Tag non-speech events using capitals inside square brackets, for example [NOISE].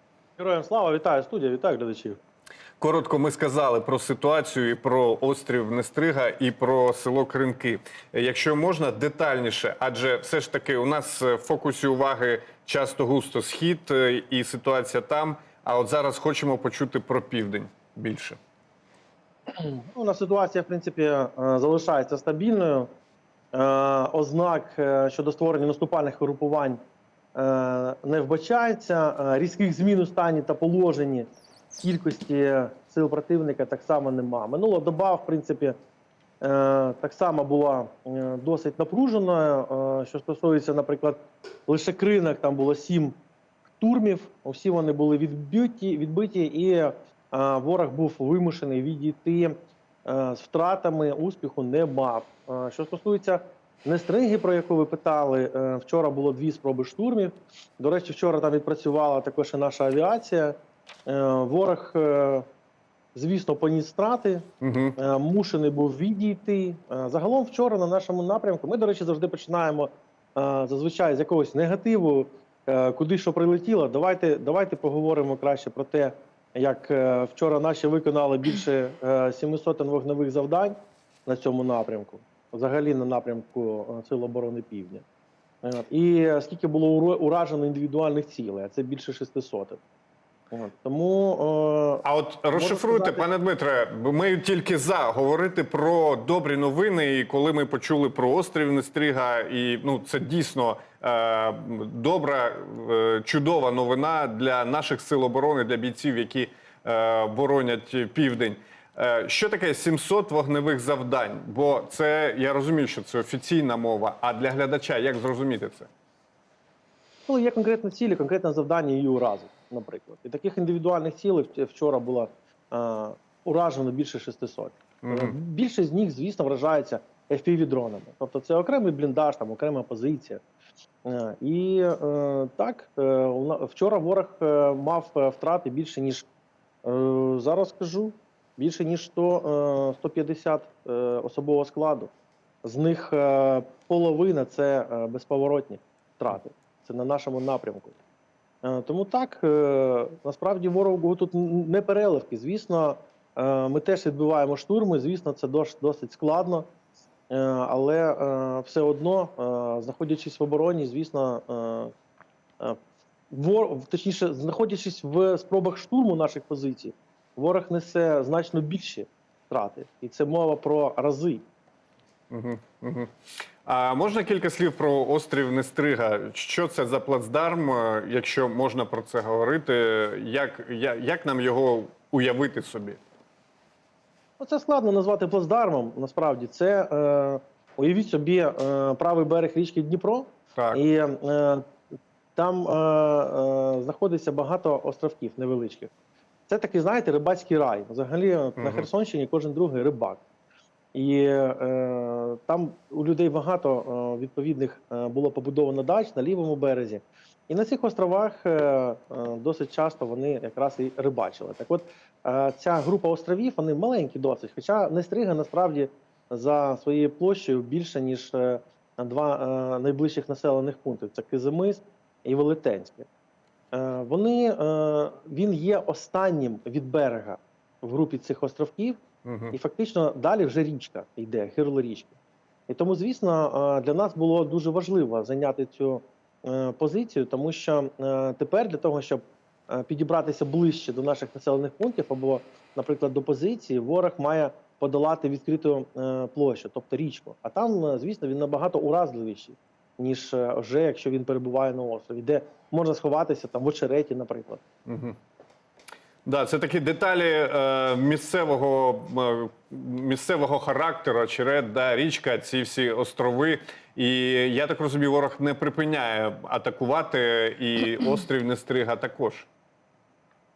Героям слава, вітаю студія, вітаю глядачів. Коротко ми сказали про ситуацію і про острів Нестрига і про село Кринки. Якщо можна детальніше, адже все ж таки у нас в фокусі уваги часто густо схід е, і ситуація там. А от зараз хочемо почути про південь більше. [CLEARS THROAT] Ну, У нас ситуація, в принципі, е, залишається стабільною. Е, Ознак е, щодо створення наступальних групувань е, не вбачається. Різких змін у стані та положенні кількості сил противника так само нема. Минула доба, в принципі, так само була досить напруженою. Що стосується, наприклад, лише кринок, там було сім штурмів. Усі вони були відбиті, відбиті і ворог був вимушений відійти е, з втратами. Успіху не мав. Що стосується Нестриги, про яку ви питали, е, вчора було дві спроби штурмів. До речі, вчора там відпрацювала також і наша авіація. Е, Ворог, звісно, поніс страти. Угу. Мушений був відійти. Загалом вчора на нашому напрямку. Ми, до речі, завжди починаємо зазвичай з якогось негативу, куди що прилетіло. Давайте, давайте поговоримо краще про те, як е, вчора наші виконали більше е, 700 вогневих завдань на цьому напрямку, взагалі на напрямку е, Сил оборони Півдня. Е, І е, скільки було уражено індивідуальних цілей, а це більше 600. От. Тому е, А от розшифруйте, сказати- пане Дмитре, ми тільки за говорити про добрі новини. І коли ми почули про острів Нестрига, і ну це дійсно е, добра, е, чудова новина для наших сил оборони, для бійців, які е, боронять південь. Е, що таке 700 вогневих завдань? Бо це я розумію, що це офіційна мова. А для глядача як зрозуміти це? Ну, є конкретні цілі, конкретне завдання її уразу, наприклад. І таких індивідуальних цілей вчора було е, уражено більше 600. Мгм. Е, Більшість з них, звісно, вражається FPV-дронами. Тобто це окремий бліндаж, там окрема позиція. Е, І е, так, е, вчора ворог е, мав е, втрати більше, ніж е, зараз скажу, більше ніж 100, е, 150 е, особового складу. З них е, половина це е, безповоротні втрати. Це на нашому напрямку. Е, Тому так, е, насправді ворогу тут не переливки. Звісно, е, ми теж відбиваємо штурми, звісно, це досить складно. Але все одно, знаходячись в обороні, звісно, вор, точніше, знаходячись в спробах штурму наших позицій, ворог несе значно більші втрати. І це мова про рази. Угу, угу. А можна кілька слів про острів Нестрига? Що це за плацдарм, якщо можна про це говорити? Як, я- як нам його уявити собі? Це складно назвати плацдармом. Насправді, це е, уявіть собі е, правий берег річки Дніпро, Так. і е, там е, е, знаходиться багато островків невеличких. Це такий, знаєте, рибацький рай. Взагалі от на Херсонщині кожен другий рибак. І е, там у людей багато е, відповідних е, було побудовано дач на лівому березі. І на цих островах е, е, досить часто вони якраз і рибачили. Так от е, ця група островів, вони маленькі досить. Хоча Нестрига насправді за своєю площею більше, ніж е, два е, найближчих населених пункти це Кизимис і Велетенське. Е, Вони, е, він є останнім від берега в групі цих островків, Угу. і фактично далі вже річка йде, гирло річки. І тому, звісно, для нас було дуже важливо зайняти цю е, позицію, тому що е, тепер для того, щоб е, підібратися ближче до наших населених пунктів або, наприклад, до позиції, ворог має подолати відкриту площу, тобто річку. А там, звісно, він набагато уразливіший, ніж вже якщо він перебуває на острові, де можна сховатися там в очереті, наприклад. Угу. Да, це такі деталі е, місцевого, е, місцевого характеру, очерет, да, річка, ці всі острови. І я так розумію, ворог не припиняє атакувати, і [CLEARS THROAT] острів Нестрига також.